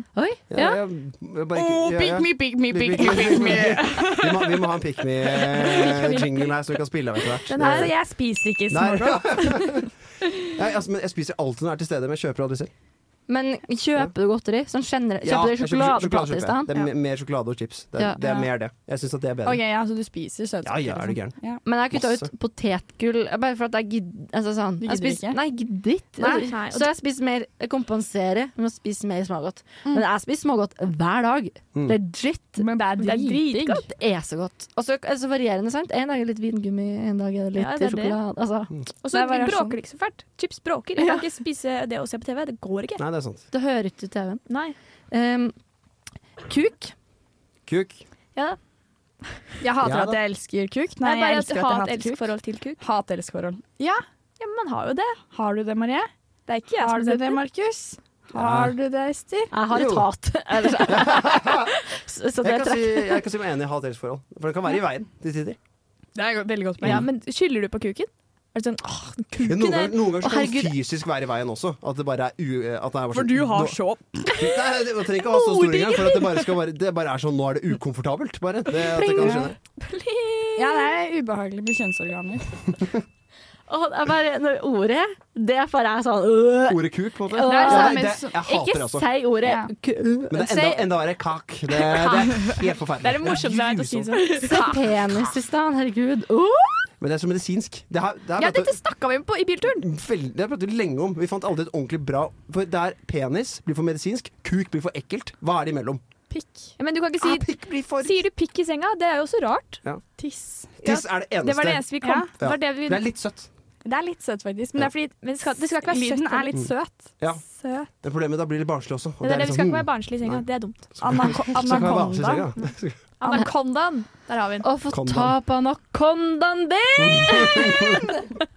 Oi, Jeg- ja. jeg- jeg bare ikke- jeg- jeg- pick me, pick me, pick me. Vi må, vi må ha en pick me-jingle her, så vi kan spille av etter hvert. Den her, jeg spiser ikke Nei. smågodt. Nei, altså, men jeg spiser alltid når jeg er til stede, men jeg kjøper aldri selv. Men kjøper du godteri? Sånn generelt? Ja, jeg Kjøper du kjøper sjokoladeplate sjokolade- i stedet? Det er me- mer sjokolade og chips. Det er, Ja. det er Ja. mer det. Jeg syns at det er bedre. Ok, ja, så du spiser søtsukker? Ja, ja, er du liksom. gæren. Ja. Men jeg kutta ut Masse. potetgull eh, bare for at jeg gidder. Altså sånn. Du jeg gidder spiser- ikke? Nei, jeg gidder ikke. Nei, nei. Så jeg spiser mer Jeg kompenserer med å spise mer smågodt. Men Mm. jeg spiser smågodt hver dag. Mm. Legit. Men det Det er er dritdigg. dritgodt. Det er så godt. Og så er det så varierende, sant. En dag er det litt vingummi, en dag er det litt Ja, det er det. sjokolade. Altså, Og Det så er variasjon. bråker det sånn. ikke så fælt. Chips bråker. Jeg kan ikke spise det og se på TV. Det går ikke. Nei, det er sant. det hører ikke til TV-en. Nei. Ehm, kuk. Kuk. Ja. Jeg hater Ja da. at jeg elsker kuk. Nei, Nei, jeg bare elsker ha at et jeg hater kuk. elsk-forhold til kuk. Hat-elsk-forhold. Ja. ja, men man har jo det. Har du det, Marie? Det er ikke jeg Har som du det, setter Markus? Har du det, Ester? Jeg har Jo. et hat. Eller så- så, så Jeg det kan, trekker si, jeg kan si meg enig i hat-elsk-forhold. For det kan være i veien til tider. Det er veldig godt Men ja, men skylder du på kuken? Er det sånn åh, kuken Men Noen ganger, er noen ganger Å, skal herregud. den fysisk være i veien også. At det bare er u... At det er bare sånn- nå- så Nei, det man trenger ikke å ha så stor engang, for at det bare, skal være, det bare er sånn Nå er det ukomfortabelt, bare. Det, at det kan skjønne. Ja, det er ubehagelig med kjønnsorganer. Åh, det er bare, når ordet, det er bare jeg sånn øh. Ordet kuk, på en måte. Ja, det er Ja, samme det, som- jeg hater det Ikke også. si ordet Ja. k- Men det er Si enda, enda verre kak. Det, det er helt forferdelig. Det er det morsomste jeg vet å si grusomt. sånn. si penis i stedet, herregud. Åh! Men det er så medisinsk. Det her, det her Ja, prater- dette snakka vi om på, i bilturen! Vel- Det har vi pratet lenge om. Vi fant aldri et ordentlig bra For der penis blir for medisinsk, kuk blir for ekkelt. Hva er det imellom? Pikk. Ja, men du kan ikke Ah, si pikk blir for Sier du pikk i senga? Det er jo så rart. Tiss. Tiss er det eneste. Det var det eneste vi Ja. kom det var det vi, Det er litt søtt. Det er litt søtt, faktisk. Ja. Men det er fordi Men det skal, det skal ikke være søtt. lyden er litt Mm. søt. Ja. Søt. Det er problemet da blir det barnslig også. og Det er det, litt vi skal sånn, ikke mm, være barnslig i senga. Det er dumt. Anako skal ikke være barnslig, anakonda. sier jeg, ja. Anakondaen! Der har vi den. Å få Kondom. ta på anakondaen din!